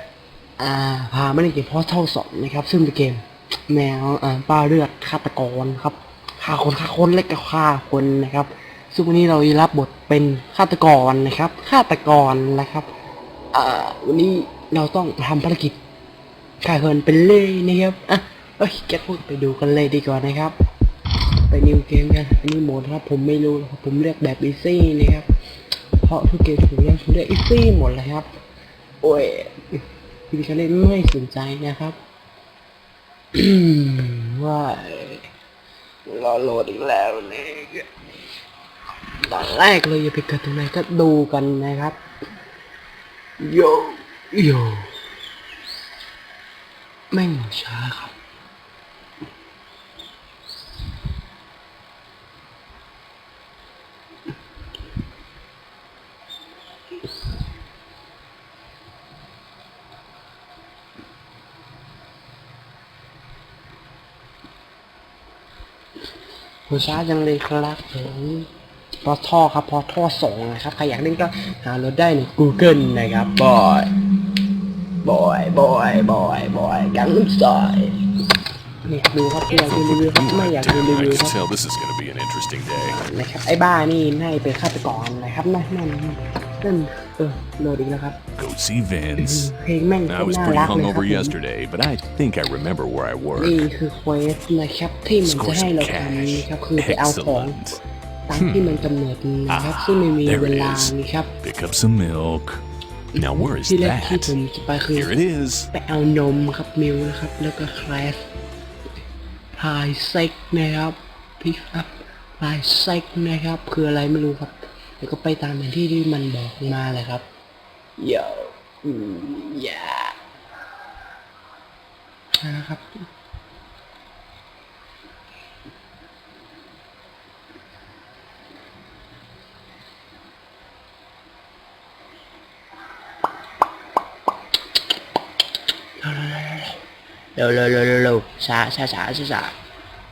อ่าพามาเล่นเกมพอเท่าสองนะครับ ซึ่งเป็นเกมแนวอ่าป้าเลือดฆาตกรครับฆ่าคนฆ่าคนและก็ฆ่าคนนะครับ ซึ่งวันนี้เรารับบทเป็นฆาตกรนะครับฆาตกรนะครับอ่าวันนี้เราต้องทำภารกิจฆ่าคนเป็นเล่นะครับอะ เอ้ยแกพูดไปดูกันเลยดีกว่านะครับ ไปนิวเกมกันอันนี้โหมดครับผมไม่รู้ผมเลือกแบบอีซี่นะครับเพราะทุกเกมที่ผมเล่นผมเลือกอีซี่หมดเลยครับ โอ้ยวิธีการเล่นไม่สนใจนะครับว่าเราโหลดอีกแล้วนี่ตอนแรกเลยอย่าไปเกิดตรงไหนก็ดูกันนะครับโยโยแม่งช้าครับ หัวช้าจังเลยครับผมพอท่อครับพอท่อส่งนะครับ ใครอยากเล่นก็หารถได้ใน Google นะครับบอยบอยบอยบอยบอยกังน้ำซอยไม่อยากดูครับไม่อยากดูรีวิวครับไม่อยากดูรี I วิว can ครับ tell this is going to be an interesting day. นะครับไอ้บ้านี่น่าจะเป็นฆาตกรนะครับนั่นนั่นนั่น เออโหลดอีกแล้วครับ Go see อืม Vince. เพลงแม่ง I ก็ was น่า pretty รักเลยครับ hungover ผม yesterday, but I think I remember where I นี่ work. คือเควสนะครับที่มันจะ Score ให้ some เราทำนะครับคือ cash. ไปเอาของ Excellent. ตามที่มันกำหนดนะครับ ซึ่งไม่มี there เว it ลา is. นี่ครับ Pick up some milk. Now where is ที่แรกที่ that? ผมจะไปคือ Here it is. ไปเอานมครับมิลนะครับ แล้วก็แคลสพายเซ็กนะครับพิกอัพพายเซ็กนะครับ คืออะไรไม่รู้ครับ แล้วก็ไปตามแผนที่ที่มันบอกมาเลยครับโยอืมอย่านะครับเร็วเร็วเร็วเร็วเร็วช้าช้าช้าช้าช้า